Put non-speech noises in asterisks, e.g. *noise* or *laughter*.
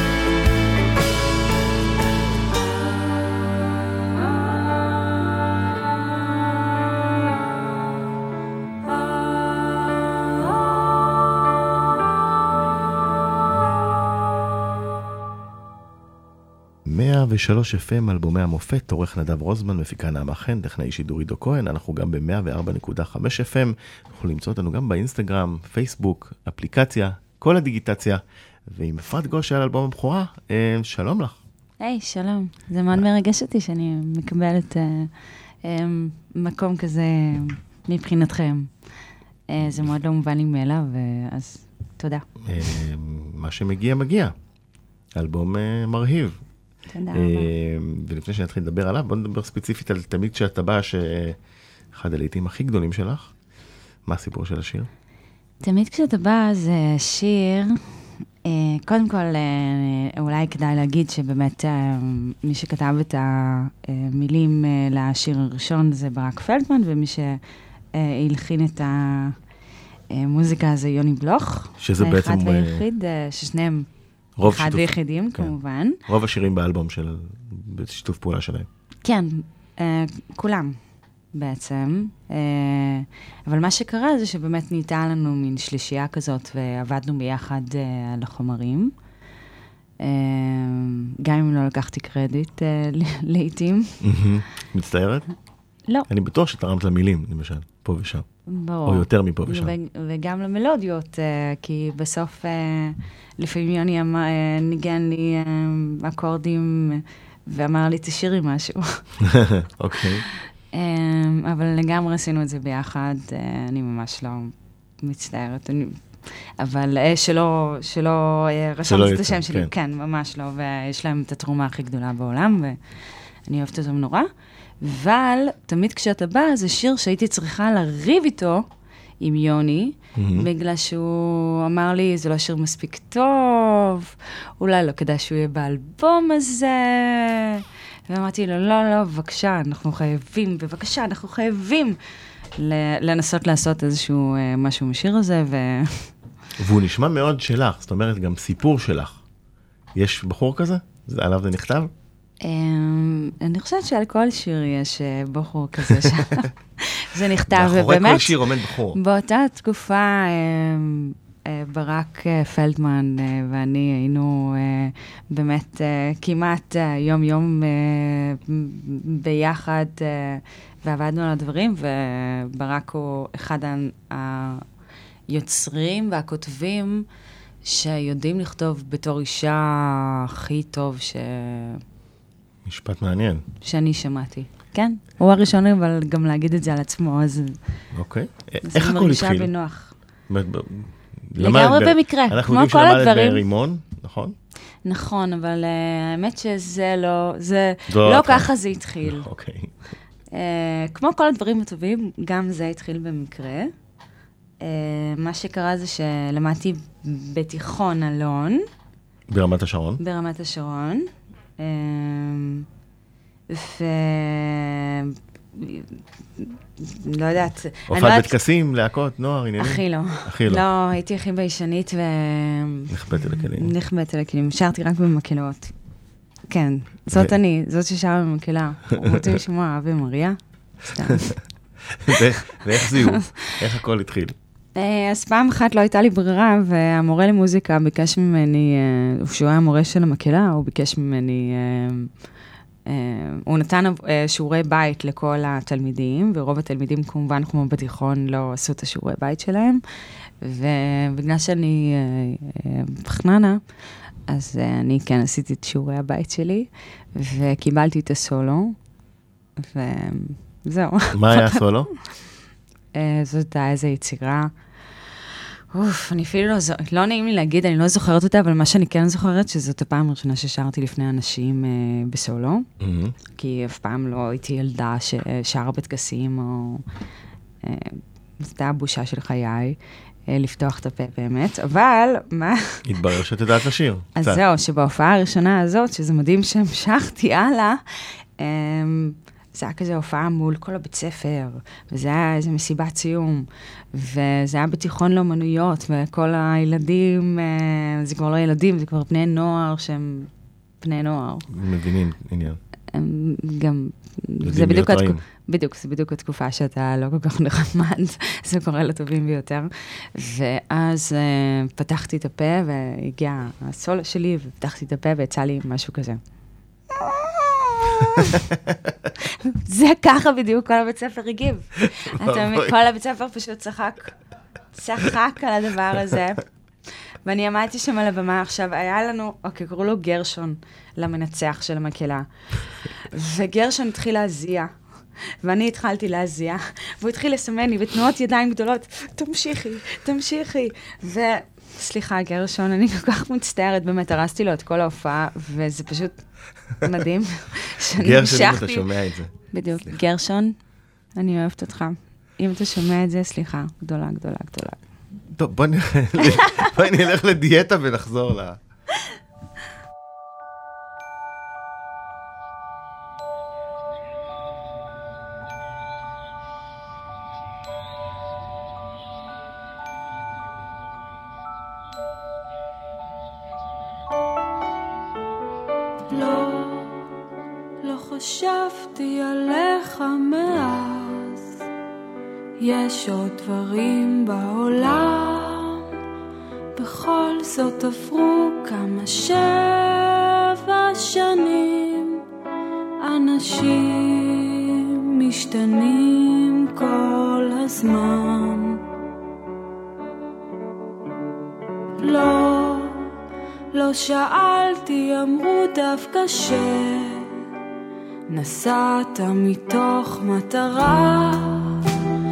103 FM, אלבומי המופת, עורך נדב רוזמן, מפיקה נעמה חן, טכנאי שידור עידו כהן, אנחנו גם ב-104.5 FM, יכולים למצוא אותנו גם באינסטגרם, פייסבוק, אפליקציה, כל הדיגיטציה, ועם אפרת גושה על אלבום הבכורה, אה, שלום לך. היי, שלום. זה מאוד מרגש אותי שאני מקבלת אה, אה, מקום כזה מבחינתכם. אה, זה מאוד לא מובן לי מאליו, אה, אז תודה. אה, מה שמגיע, מגיע. אלבום אה, מרהיב. תודה אה, רבה. ולפני שנתחיל לדבר עליו, בוא נדבר ספציפית על תמיד כשאתה בא, שאחד הלעיתים הכי גדולים שלך. מה הסיפור של השיר? תמיד כשאתה בא זה שיר, אה, קודם כל, אה, אולי כדאי להגיד שבאמת מי שכתב את המילים לשיר הראשון זה ברק פלדמן, ומי שהלחין את המוזיקה זה יוני בלוך. שזה בעצם, האחד והיחיד, ששניהם רוב אחד שיתוף- ויחידים, כן. כמובן. רוב השירים באלבום של... בשיתוף פעולה שלהם. כן, אה, כולם בעצם. אה, אבל מה שקרה זה שבאמת נהייתה לנו מין שלישייה כזאת, ועבדנו ביחד אה, על החומרים. אה, גם אם לא לקחתי קרדיט אה, *laughs* ל- לעיתים. מצטערת? לא, אני בטוח שתרמת למילים, למשל, פה ושם. ברור. או יותר מפה ושם. ו- וגם למלודיות, אה, כי בסוף אה, לפעמים יוני אה, ניגן לי אקורדים ואמר לי, תשאירי משהו. *laughs* אוקיי. אבל לגמרי עשינו את זה ביחד, אני ממש לא מצטערת. אני... אבל שלא, שלא רשמת את השם שלי, כן. כן. ממש לא, ויש להם את התרומה הכי גדולה בעולם, ואני אוהבת אותם נורא. אבל תמיד כשאתה בא, זה שיר שהייתי צריכה לריב איתו עם יוני, מהמם. בגלל שהוא אמר לי, זה לא שיר מספיק טוב, אולי לא כדאי שהוא יהיה באלבום הזה. ואמרתי לו, לא, לא, בבקשה, אנחנו חייבים, בבקשה, אנחנו חייבים לנסות לעשות איזשהו אה, משהו משיר הזה, ו... והוא נשמע מאוד שלך, זאת אומרת, גם סיפור שלך. יש בחור כזה? זה- עליו זה נכתב? אמ, אני חושבת שעל כל שיר יש אה, בחור כזה ש... *laughs* *laughs* זה נכתב, מאחורי ובאמת, כל שיר עומד בחור. באותה תקופה, אמ, אה, ברק אה, פלדמן ואני היינו באמת כמעט יום-יום ביחד, ועבדנו על הדברים, וברק הוא אחד היוצרים והכותבים שיודעים לכתוב בתור אישה הכי טוב ש... משפט מעניין. שאני שמעתי. כן, הוא הראשון אבל גם להגיד את זה על עצמו, אז, אוקיי. איך אני הכל מרגישה התחיל? בנוח. זאת אומרת, ב- לגמרי למדת ב- במקרה, אנחנו כמו יודעים כל שלמדת הדברים. ברימון, נכון? נכון, אבל uh, האמת שזה לא, זה, לא. ככה זה התחיל. *laughs* אוקיי. Uh, כמו כל הדברים הטובים, גם זה התחיל במקרה. Uh, מה שקרה זה שלמדתי בתיכון אלון, ברמת השרון. ברמת השרון, ו... לא יודעת. אני לא הופעת יודעת- בטקסים, להקות, נוער, עניינים? הכי לא. הכי לא. לא, הייתי הכי ביישנית ו... נחבאת אל הכלים. נחבאת על הכלים, שרתי רק במקהלות. כן, זאת ו- אני, זאת ששרה במקהלה. רוצים *laughs* לשמוע אבי מריה? סתם. ואיך זיהו? *laughs* איך הכל התחיל? אה, אז פעם אחת לא הייתה לי ברירה, והמורה למוזיקה ביקש ממני, אה, שהוא היה המורה של המקהלה, הוא ביקש ממני, אה, אה, הוא נתן אה, שיעורי בית לכל התלמידים, ורוב התלמידים כמובן, כמו בתיכון, לא עשו את השיעורי בית שלהם, ובגלל שאני אה, אה, חננה, אז אה, אני כן עשיתי את שיעורי הבית שלי, וקיבלתי את הסולו, וזהו. מה היה הסולו? *laughs* אה, זאת הייתה איזו יצירה. אוף, אני אפילו לא, זו- לא נעים לי להגיד, אני לא זוכרת אותה, אבל מה שאני כן זוכרת, שזאת הפעם הראשונה ששרתי לפני אנשים אה, בסולו, מהמם. כי אף פעם לא הייתי ילדה ששרה בטקסים, או... אה, זאת הייתה הבושה של חיי, אה, לפתוח את הפה באמת, אבל מה... התברר שאת יודעת לשיר. אז. זהו, שבהופעה הראשונה הזאת, שזה מדהים שהמשכתי הלאה, אמ, זה היה כזה הופעה מול כל הבית ספר, וזה היה איזה מסיבת סיום, וזה היה בתיכון לאומנויות, וכל הילדים, אה, זה כבר לא ילדים, זה כבר בני נוער שהם בני נוער. מבינים עניין. הם גם, זה בדיוק. רעים. בדיוק, זה בדיוק התקופה שאתה לא כל כך נחמד, *laughs* זה קורה לטובים ביותר. ואז uh, פתחתי את הפה והגיע הסולו שלי, ופתחתי את הפה ויצא לי משהו כזה. זה ככה בדיוק כל הבית ספר הגיב. *laughs* אתה מבין. כל הבית ספר פשוט צחק, צחק על הדבר הזה. ואני עמדתי שם על הבמה עכשיו, היה לנו, אוקיי, קראו לו גרשון, למנצח של המקהלה. וגרשון התחיל להזיע. ואני התחלתי להזיע, והוא התחיל לסמן לי בתנועות ידיים גדולות, תמשיכי, תמשיכי. וסליחה, גרשון, אני כל כך מצטערת, באמת, הרסתי לו את כל ההופעה, וזה פשוט מדהים, שאני גרשון, אם אתה. שומע את זה. בדיוק. גרשון, אני אוהבת אותך. אם אתה שומע את זה, סליחה, גדולה, גדולה, גדולה. טוב, בוא *laughs* בואי נלך לדיאטה ונחזור ל... חשבתי עליך מאז. יש עוד דברים בעולם, בכל זאת עברו כמה שבע שנים. אנשים משתנים כל הזמן. לא, לא שאלתי, אמרו דווקא שנסעת מתוך מטרה.